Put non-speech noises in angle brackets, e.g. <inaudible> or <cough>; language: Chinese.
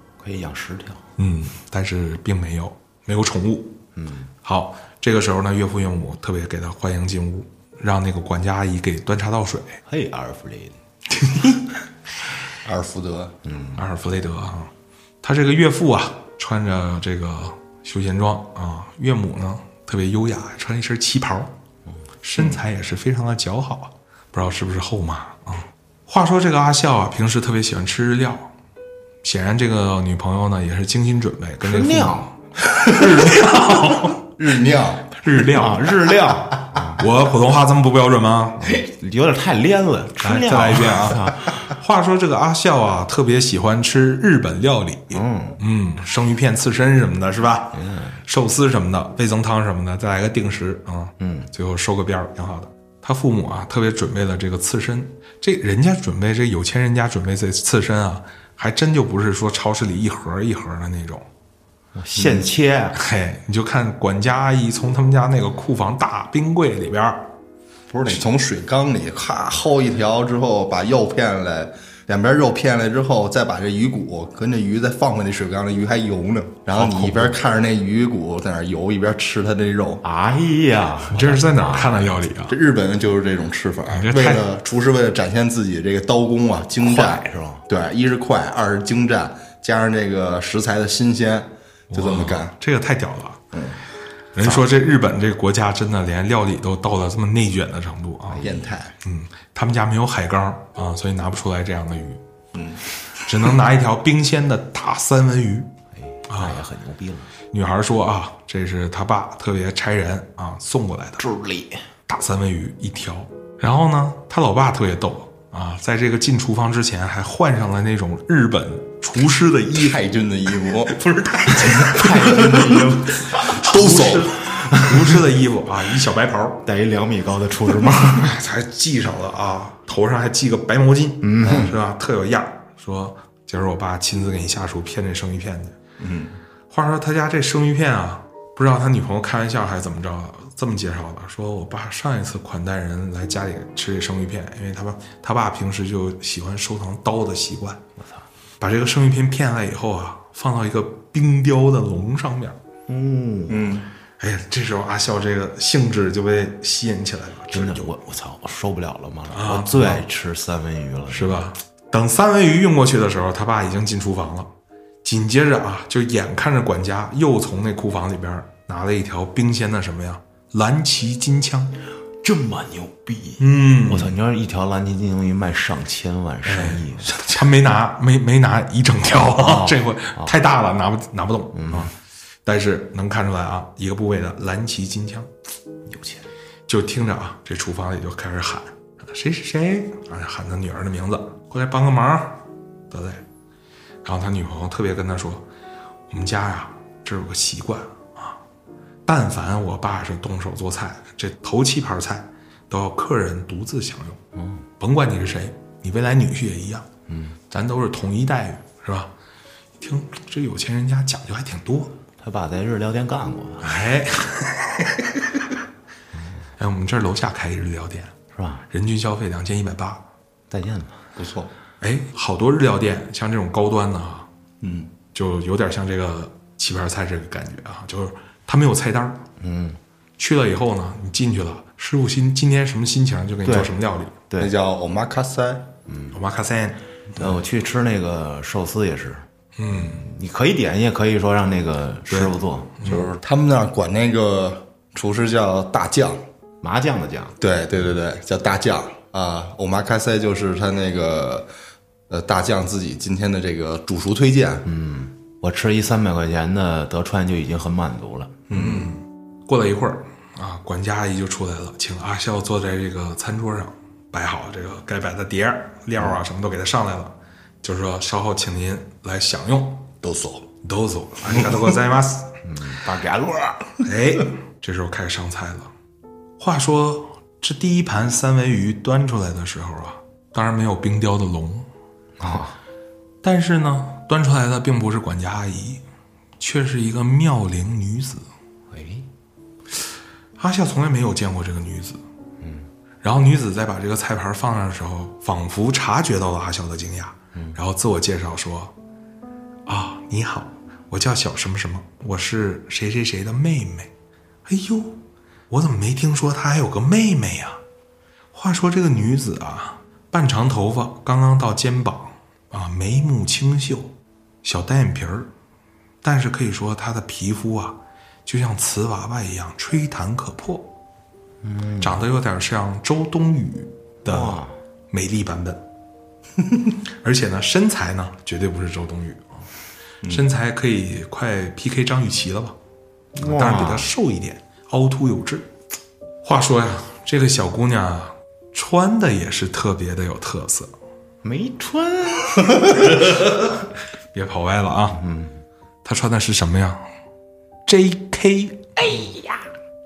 可以养十条。嗯，但是并没有，没有宠物。嗯，好，这个时候呢，岳父岳母特别给他欢迎进屋，让那个管家阿姨给端茶倒水。嘿，阿尔弗雷德，阿尔福德，阿尔弗雷德啊，他这个岳父啊，穿着这个休闲装啊，岳母呢特别优雅，穿一身旗袍，身材也是非常的姣好啊，不知道是不是后妈啊。话说这个阿笑啊，平时特别喜欢吃日料，显然这个女朋友呢也是精心准备，跟这个父母尿日酿，日料啊，日料我普通话这么不标准吗？ <laughs> 有点太连了， <laughs> 吃来料再来一遍啊！话说这个阿笑啊，特别喜欢吃日本料理，嗯生鱼片、刺身什么的，是吧？嗯，寿司什么的，味增汤什么的，再来个定时啊，嗯，最后收个边儿，挺好的。他父母啊，特别准备了这个刺身，这人家准备这有钱人家准备这刺身啊，还真就不是说超市里一盒一盒的那 <laughs> 种， <laughs> 现切，嘿，你就看管家阿姨从他们家那个库房大冰柜里边儿不是得从水缸里咔薅一条之后，把肉片下来，两边肉片下来之后，再把这鱼骨跟着鱼再放回那水缸里，鱼还游呢。然后你一边看着那鱼骨在那儿游，一边吃它那肉。哎呀，你这是在哪儿看的料理啊？这日本就是这种吃法这，为太了厨师为了展现自己这个刀工啊，精湛快是吧？对，一是快，二是精湛，加上这个食材的新鲜，就这么干。这个太屌了。人说这日本这个国家真的连料理都到了这么内卷的程度啊！变态，嗯，他们家没有海缸啊，所以拿不出来这样的鱼，嗯，只能拿一条冰鲜的大三文鱼。那也哎很牛逼了，女孩说啊，这是她爸特别差人啊送过来的助理大三文鱼一条。然后呢，他老爸特别逗啊，在这个进厨房之前还换上了那种日本厨师的衣服，太君的衣服 <laughs> 不是太监， <laughs> 太监的衣服，都搜 <laughs> 厨师的衣服啊，一小白袍，戴一两米高的厨师 <laughs> 帽， <laughs> 还系上了啊，头上还系个白毛巾，嗯，是吧？特有样儿。说今儿我爸亲自给你下厨片这生鱼片去。嗯，话说他家这生鱼片啊，不知道他女朋友开玩笑还是怎么着的，这么介绍的：说我爸上一次款待人来家里吃这生鱼片，因为他爸他爸平时就喜欢收藏刀的习惯。我操，把这个生鱼片片下来以后啊，放到一个冰雕的笼上面。嗯嗯，哎呀，这时候阿笑这个兴致就被吸引起来了，真的，我我操，我受不了了，妈的，我最爱吃三文鱼了，是吧？等三文鱼运过去的时候，他爸已经进厨房了。紧接着啊，就眼看着管家又从那库房里边拿了一条冰鲜的什么呀，蓝鳍金枪。这么牛逼，嗯，我操，你要是一条蓝鳍金龙鱼卖上千万上亿，他没拿，没没拿一整条啊，这回太大了，拿不拿不动啊。但是能看出来啊，一个部位的蓝鳍金枪，有钱，就听着啊，这厨房里就开始喊谁谁谁，啊，喊他女儿的名字，过来帮个忙，得嘞。然后他女朋友特别跟他说，我们家呀、这有个习惯啊，但凡我爸是动手做菜，这头七盘菜都要客人独自享用，嗯，甭管你是谁，你未来女婿也一样，嗯，咱都是统一待遇，是吧？一听这有钱人家讲究还挺多，他爸在日料店干过，哎， <laughs> 哎，我们这儿楼下开一日料店，是吧？人均消费两千一百八。再见吧，不错，哎，好多日料店像这种高端的啊，嗯，就有点像这个棋盘菜这个感觉啊，就是它没有菜单儿，嗯，去了以后呢，你进去了，师傅心今天什么心情就给你做什么料理。对那叫 omakase，我妈卡塞，呃，我去吃那个寿司也是，嗯，你可以点，也可以说让那个师傅做就是他们那儿管那个厨师叫大将，麻酱的酱，对对对对，叫大酱啊，omakase 就是他那个呃大酱自己今天的这个主厨推荐，嗯，我吃一三百块钱的德川就已经很满足了。过了一会儿，啊，管家阿姨就出来了，请阿笑坐在这个餐桌上，摆好这个该摆的碟儿、料啊，什么都给他上来了，就是说稍后请您来享用。都走了。都走，ありがとうございます。大家乐， <laughs> 哎，这时候开始上菜了。话说这第一盘三文鱼端出来的时候啊，当然没有冰雕的龙啊，但是呢，端出来的并不是管家阿姨，却是一个妙龄女子。哎，阿笑从来没有见过这个女子。嗯，然后女子在把这个菜盘放上的时候，仿佛察觉到了阿笑的惊讶，然后自我介绍说：“啊，你好，我叫小什么什么，我是谁谁谁的妹妹。”哎呦，我怎么没听说她还有个妹妹呀、话说这个女子啊，半长头发刚刚到肩膀啊，眉目清秀，小单眼皮儿，但是可以说她的皮肤啊，就像瓷娃娃一样吹弹可破，嗯，长得有点像周冬雨的美丽版本， <laughs> 而且呢，身材呢绝对不是周冬雨啊，身材可以快 PK 张雨绮了吧？当然比她瘦一点，凹凸有致。话说呀，这个小姑娘啊穿的也是特别的有特色，没穿，别跑歪了啊！嗯，她穿的是什么呀？J.K.